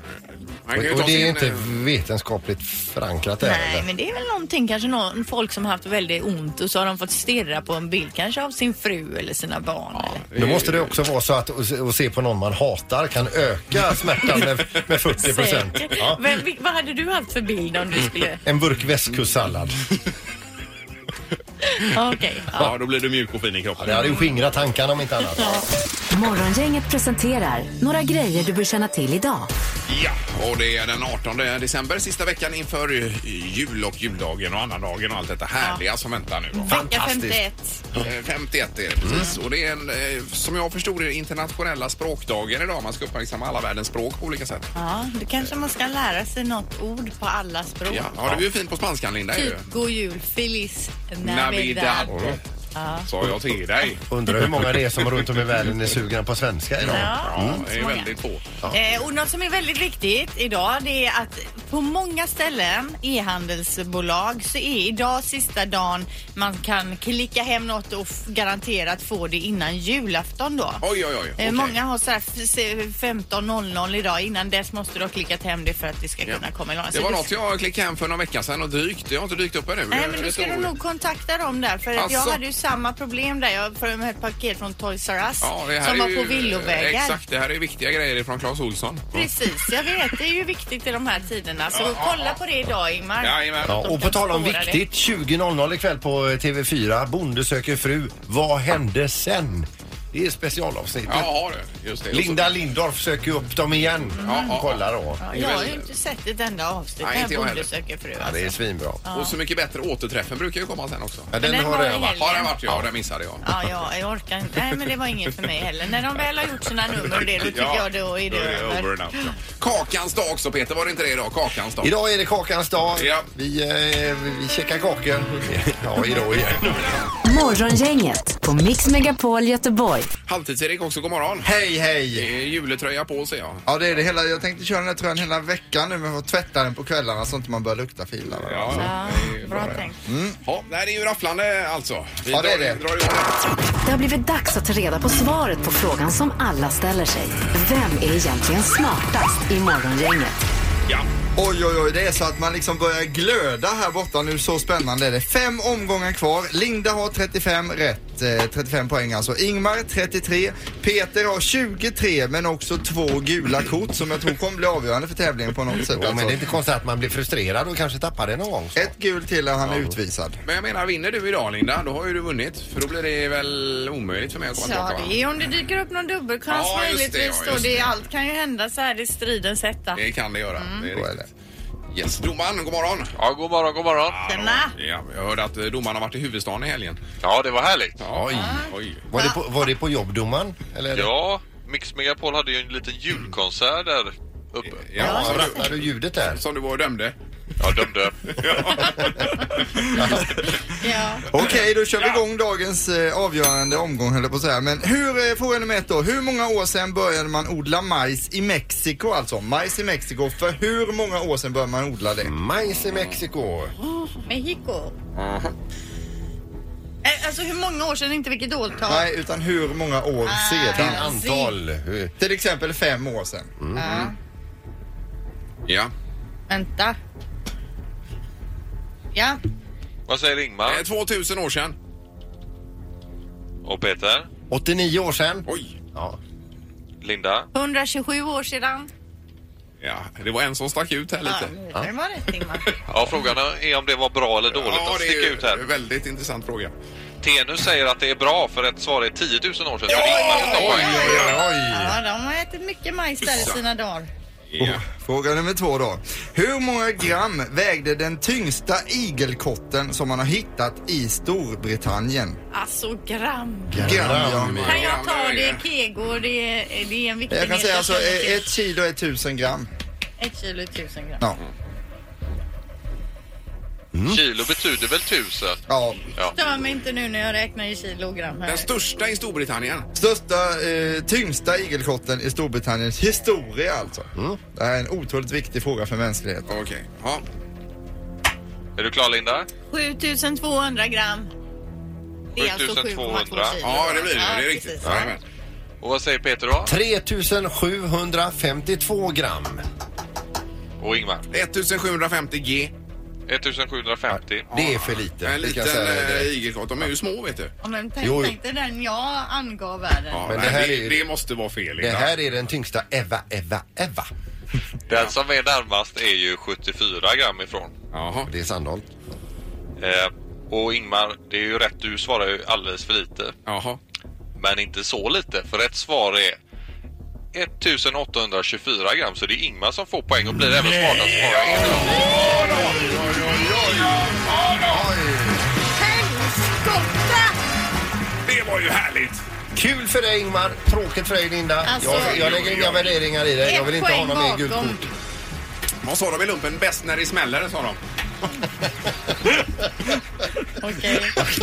Man kan ju Och, ta och det sin, är inte eh, vetenskapligt förankrat det här, Nej, eller? men det är väl någonting kanske någon, folk som har haft väldigt ont och så har de fått stirra på en bild kanske av sin fru eller sina barn. Eller. Då måste det också vara så att att se- att se på någon man hatar kan öka smärtan med, med 40 procent. Säkert. Ja. Vem- vil- vad hade du haft för bild om du skulle... En burk västkustsallad. Okej. ja. Ja, då blir du mjuk och fin i Ja, kroppen. det hade ju skingrat tankarna om inte annat. Morgongänget presenterar några grejer du bör känna till idag. Ja, och det är den 18 december, sista veckan inför eh, jul och juldagen och annandagen och allt detta härliga som väntar nu. då. Vecka 51. Eh, 51 är det Mm. precis. Och det är en, eh, som jag förstod det, internationella språkdagen idag. Man ska uppmärksamma alla världens språk på olika sätt. Ja, då kanske man ska lära sig något ord på alla språk. Ja, ja det är ju fint på spanskan Linda. är det ju. Typ god jul, feliz navidad. Navidad. Sa jag till dig. Undrar hur många det är som runt om i världen är sugna på svenska idag. Ja, det är Mm. många. väldigt få. Eh, och något som är väldigt viktigt idag det är att på många ställen, e-handelsbolag, så är idag sista dagen man kan klicka hem något och f- garanterat få det innan julafton då. Oj, oj, oj. Eh, okej. Många har sådär f- se- 15.00 idag. Innan dess måste du ha klickat hem det för att det ska Ja. kunna komma igång. Det var något jag klickade hem för någon vecka sedan och dykt. Jag har inte dykt upp ännu. Nej, Jag Alltså- är men då ska lite du orolig. nog kontakta dem där. För att jag Asså? hade ju samma problem där. Jag får med ett paket från Toys R Us Ja, det här som var är på ju- villovägar. Exakt, det här är viktiga grejer från Claes Olsson. Precis, jag vet. Det är ju viktigt i de här tiderna. Så Ja, ja, kolla ja. på det idag, Ingmar. Jajamän. Ja, och på tal om Spåra det. viktigt, 20.00 ikväll på TV4, Bonde söker fru. Vad hände sen? Det är specialavsnittet. Ja, det, just det. Linda Lindorff söker upp dem igen. ja, Kolla då. Ja, Det är jag har väl- ju inte sett ett enda avsnitt. Nej, Nej, inte jag heller. jag söker fru. Ja, det är Alltså. svinbra. Och så mycket bättre återträffen brukar ju komma sen också. Ja, den, den har var jag i varit. helgen. Har den varit? Ja, den missade jag. Ja, ja, jag orkar inte. Nej, men det var inget för mig heller. När de väl har gjort sina nummer och det, då tycker jag då är det over över. and out, ja. Kakans dag också Peter, var det inte det idag? Kakans dag. Idag är det kakans dag. Ja. Vi, eh, vi checkar kakor. Ja, idag igen. Morgongänget på Mix Megapol Göteborg. Halvtids-Erik också, god morgon. Hej, hej! Det är Juletröja på ser jag. Ja, det är det hela. Jag tänkte köra den här tröjan hela veckan nu, men får tvätta den på kvällarna så inte man börjar lukta filar. va? Ja, Ja, det är bra det. tänkt. Ja, nej, det är ju rafflande alltså. Vi Ja, det är drar- det. Drar igång det. Det har blivit dags att ta reda på svaret på frågan som alla ställer sig. Vem är egentligen smartast i Morgongänget? Ja. Oj, oj, oj, det är så att man liksom börjar glöda här borta nu. Så spännande är det. Fem omgångar kvar. Linda har 35 rätt, eh, 35 poäng alltså. Ingmar 33. Peter har 23, men också två gula kort som jag tror kommer bli avgörande för tävlingen på något sätt. Ja, men Alltså. det är inte konstigt att man blir frustrerad och kanske tappar det någon gång. så. Ett gult till och han är utvisad. Men jag menar, vinner du idag Linda, då har ju du vunnit. För då blir det väl omöjligt för mig att komma Ja, tillbaka va? det är om det dyker upp någon dubbelchans Ja, just det, ja, möjligtvis. då. just Det, det. allt kan ju hända så här i stridens hetta. Det kan det göra. Det är Så är riktigt. Yes, domaren, god morgon. Ja, god morgon, god morgon. Tjena! Ja, jag hörde att eh, domaren har varit i huvudstaden i helgen. Ja, det var härligt. Ja, oj. oj. Var det på, var det på jobb, domaren? Eller? Ja, Mix Megapol hade ju en liten julkonsert där uppe. Ja, Ja, som, du, Rattade du ljudet där? som du var och dömde. Jag dömde. Ja. Okej, då kör vi igång dagens eh, avgörande omgång höll jag på att säga. Men hur, eh, fråga nummer ett då. Hur många år sedan började man odla majs i Mexiko alltså? Majs i Mexiko. För hur många år sedan började man odla det? Majs i Mexiko. Mexico. Eh, Alltså hur många år sedan, inte vilket årtal. Nej, utan hur många år Till sedan? antal. eh, Till exempel fem år sedan. Ja. Ja. Äh, Vänta. Ja, Vad säger Eh, Ingmar 2000 år sedan. och Peter? 89 år sedan. Oj. Ja. Linda? 127 år sedan. Ja, det var en som stack ut här Ja, lite. det var rätt Ingmar. Ja, frågan är om det var bra eller dåligt att det är sticka ju ut här. en väldigt intressant fråga. Tenus säger att det är bra för ett svar är 10 000 år sedan. Så Ingmar får ta poäng. Oj. Ja, de har ätit mycket majs där i sina dagar. Ja. Fråga nummer två då. Hur många gram vägde den tyngsta igelkotten som man har hittat i Storbritannien? Alltså gram. Gram, ja. Kan jag ta det kego? Det är, det är en viktig Jag kan enhet, säga alltså känner till. eh, ett kilo är tusen gram. ett kilo är tusen gram. Ja. Kilo betyder väl tusen? ja. Ja. Stör mig inte nu när jag räknar i kilo och gram här. Den största i Storbritannien. Största, eh, tyngsta igelkotten i Storbritanniens historia alltså. Mm. Det här är en otroligt viktig fråga för mänskligheten. Okej. Ja. Är du klar Linda? 7200 gram. Det är alltså 7200. 7,2 kilo. ja, det blir det. Det är riktigt. precis. Jajamän. Och vad säger Peter då? 3752 gram. Och Ingmar? 1750 G. 1750. Det är för lite. En det kan liten jag säga dig eh, direkt. igelkott. De är ju små, vet du. Ja, men Jo, tänk, jo. tänk dig den jag angav här. Ja, Men nej, det här det, är- det måste vara fel. Det Linda. här är den tyngsta Eva, Eva, Eva. Den som är närmast är ju 74 gram ifrån. Jaha. Det är Sandholt. Eh, och Ingmar, det är ju rätt. Du svarar ju alldeles för lite. Jaha. Men inte så lite, för rätt svar är 1824 gram, så det är Ingmar som får poäng och blir även smartast. svarare. Det var ju härligt! Kul för dig Ingmar, tråkigt för dig Linda. Alltså- jag, jag lägger inga värderingar i det. Jag vill inte ha någon mer gult bakom. kort. Vad sa de i lumpen? Bäst när det smäller, sa de.